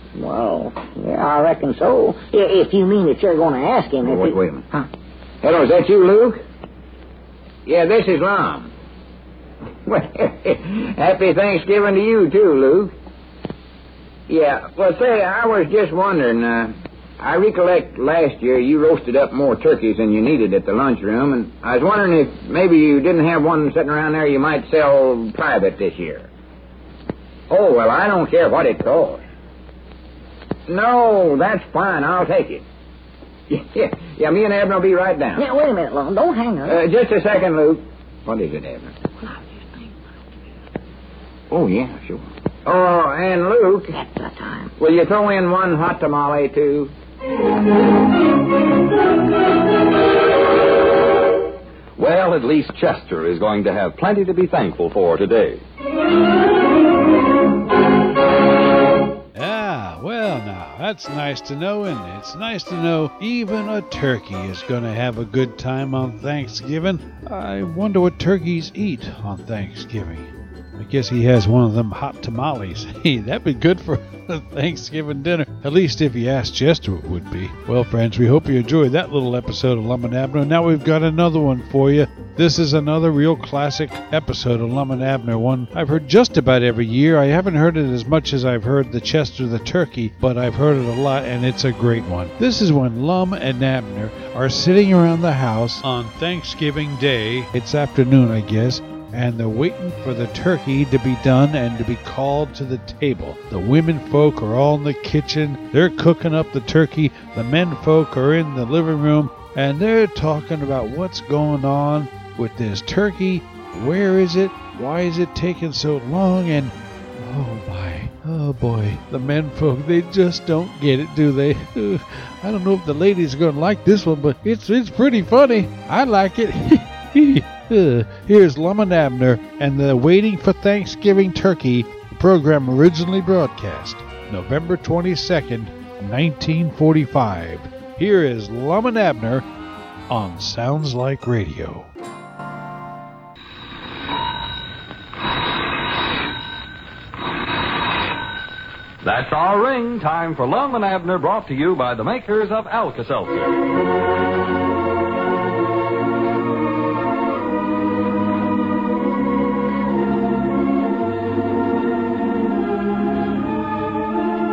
Well, yeah, I reckon so. I- If you mean that you're going to ask him. if wait, he- wait a minute. Huh? Hello, is that you, Luke? Yeah, this is Lom. Well, happy Thanksgiving to you too, Luke. Yeah, well, say, I was just wondering. Uh, I recollect last year you roasted up more turkeys than you needed at the lunchroom, and I was wondering if maybe you didn't have one sitting around there you might sell private this year. Oh well, I don't care what it costs. No, that's fine. I'll take it. Yeah, yeah. Me and Abner will be right down. Yeah, wait a minute, Lon. Don't hang up. Uh, just a second, Luke. What is it, Abner? Oh, yeah, sure. Oh, and Luke, That's the time. will you throw in one hot tamale, too? Well, at least Chester is going to have plenty to be thankful for today. Ah, well, now, that's nice to know, and it's nice to know even a turkey is going to have a good time on Thanksgiving. I wonder what turkeys eat on Thanksgiving. I guess he has one of them hot tamales. Hey, that'd be good for a Thanksgiving dinner. At least if you asked Chester, it would be. Well, friends, we hope you enjoyed that little episode of Lum and Abner. Now we've got another one for you. This is another real classic episode of Lum and Abner, one I've heard just about every year. I haven't heard it as much as I've heard the Chester the Turkey, but I've heard it a lot, and it's a great one. This is when Lum and Abner are sitting around the house on Thanksgiving Day. It's afternoon, I guess and they're waiting for the turkey to be done and to be called to the table. The women folk are all in the kitchen, they're cooking up the turkey, the men folk are in the living room, and they're talking about what's going on with this turkey, where is it, why is it taking so long, and oh my. Oh boy, the men folk, they just don't get it, do they? I don't know if the ladies are going to like this one, but it's it's pretty funny. I like it. Ugh. Here's Lumen Abner and the Waiting for Thanksgiving Turkey program originally broadcast November 22nd, 1945. Here is Lumen Abner on Sounds Like Radio. That's our ring. Time for Lum and Abner, brought to you by the makers of Alka Seltzer.